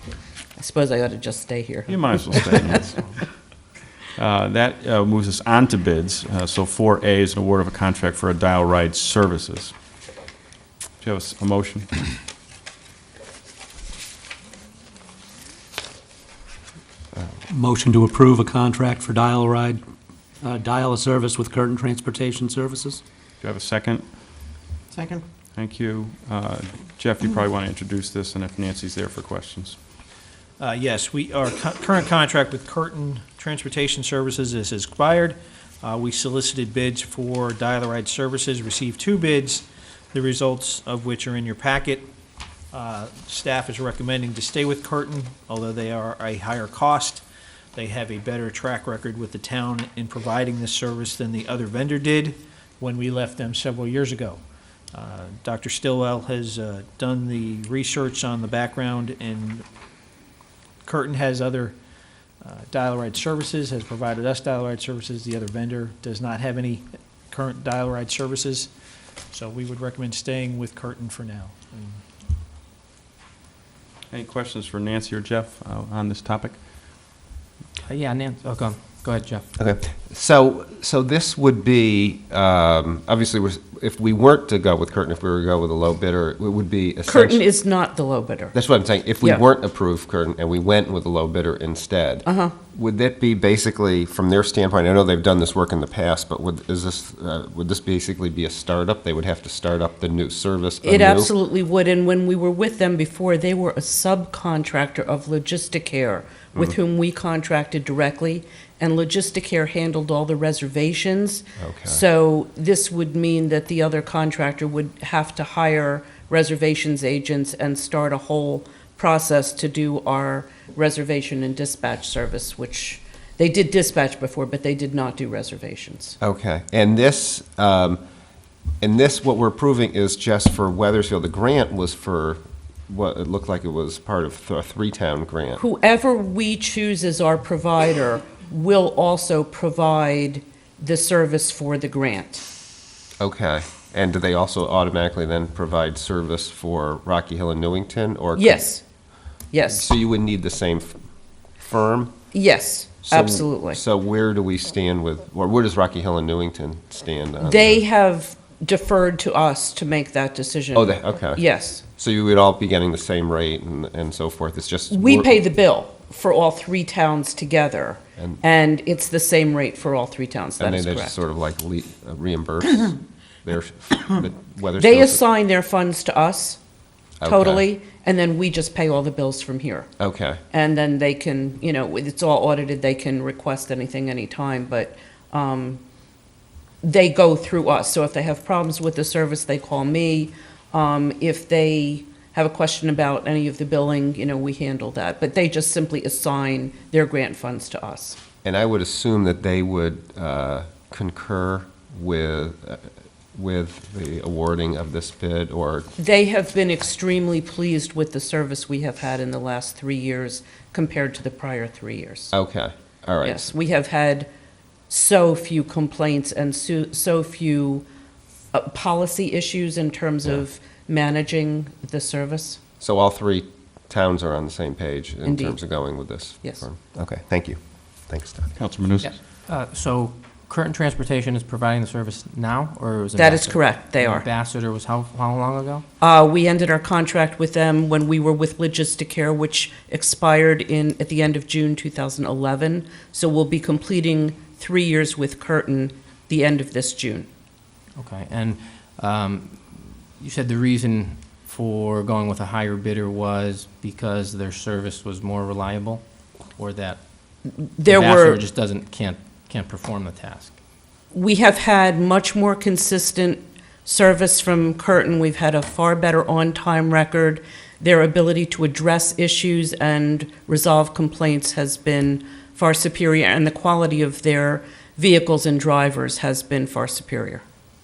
I suppose I ought to just stay here. You might as well stay. Uh, That uh, moves us on to bids. Uh, So 4A is an award of a contract for a dial ride services. Do you have a s- a motion? Motion to approve a contract for dial a ride, uh, dial a service with Curtin Transportation Services? Do you have a second? Second. Thank you. Uh, Jeff, you probably want to introduce this, and if Nancy's there for questions. Uh, Yes, we, our cu- current contract with Curtin Transportation Services is expired. Uh, We solicited bids for dial-a-ride services, received two bids, the results of which are in your packet. Uh, Staff is recommending to stay with Curtin, although they are a higher cost. They have a better track record with the town in providing this service than the other vendor did when we left them several years ago. Uh, Dr. Stillwell has uh, done the research on the background and Curtin has other uh, dial-a-ride services, has provided us dial-a-ride services. The other vendor does not have any current dial-a-ride services. So we would recommend staying with Curtin for now. And Any questions for Nancy or Jeff uh, on this topic? Uh, Yeah, Nan, oh, go, on. go ahead, Jeff. Okay, so, so this would be, um, obviously, we're- if we weren't to go with Curtin, if we were to go with a low bidder, it would be Curtin essentially. is not the low bidder. That's what I'm saying, if we Yeah. weren't approved Curtin and we went with a low bidder instead. Uh-huh. Would that be basically, from their standpoint, I know they've done this work in the past, but would, is this, uh, would this basically be a startup? They would have to start up the new service anew? It absolutely would, and when we were with them before, they were a subcontractor of Mm. Logisticare, with whom we contracted directly, and Logisticare handled all the reservations. Okay. So this would mean that the other contractor would have to hire reservations agents and start a whole process to do our reservation and dispatch service, which they did dispatch before, but they did not do reservations. Okay, and this, um, and this, what we're approving is just for Weathersfield. The grant was for, what, it looked like it was part of a three-town grant. whoever we choose as our provider will also provide the service for the grant. Okay, and do they also automatically then provide service for Rocky Hill and Newington, or? could- Yes, yes, So you would need the same f- firm? yes, So- absolutely. So where do we stand with, or where does Rocky Hill and Newington stand on? They that? have deferred to us to make that decision. Oh, they, okay. Yes. So you would all be getting the same rate and, and so forth, it's just. We we're- pay the bill for all three towns together, And- and it's the same rate for all three towns, that And then is they just correct. sort of like le- uh, reimburse their, the Weathersfield. They assign their funds to us totally, and then we just pay all the bills from here. Okay, And then they can, you know, it's all audited, they can request anything anytime, but um, they go through us. So if they have problems with the service, they call me. Um, If they have a question about any of the billing, you know, we handle that. But they just simply assign their grant funds to us. and I would assume that they would uh, concur with, uh, with the awarding of this bid, or, They have been extremely pleased with the service we have had in the last three years compared to the prior three years. okay, all right. Yes, we have had so few complaints and so, so few uh, policy issues in terms of managing the service. So all three towns are on the same page in Indeed. terms of going with this? Yes. firm? Okay, thank you. Thanks, Doug. Councilor Manusis? Uh, So Curtin Transportation is providing the service now, or it was That is Ambassador? correct, they are. Ambassador was how, how long ago? Uh, we ended our contract with them when we were with Logisticare, which expired in, at the end of June 2011. So we'll be completing three years with Curtin the end of this June. Okay, and um, you said the reason for going with a higher bidder was because their service was more reliable? Or that There were. Ambassador just doesn't, can't, can't perform the task? we have had much more consistent service from Curtin. We've had a far better on-time record. Their ability to address issues and resolve complaints has been far superior, and the quality of their vehicles and drivers has been far superior.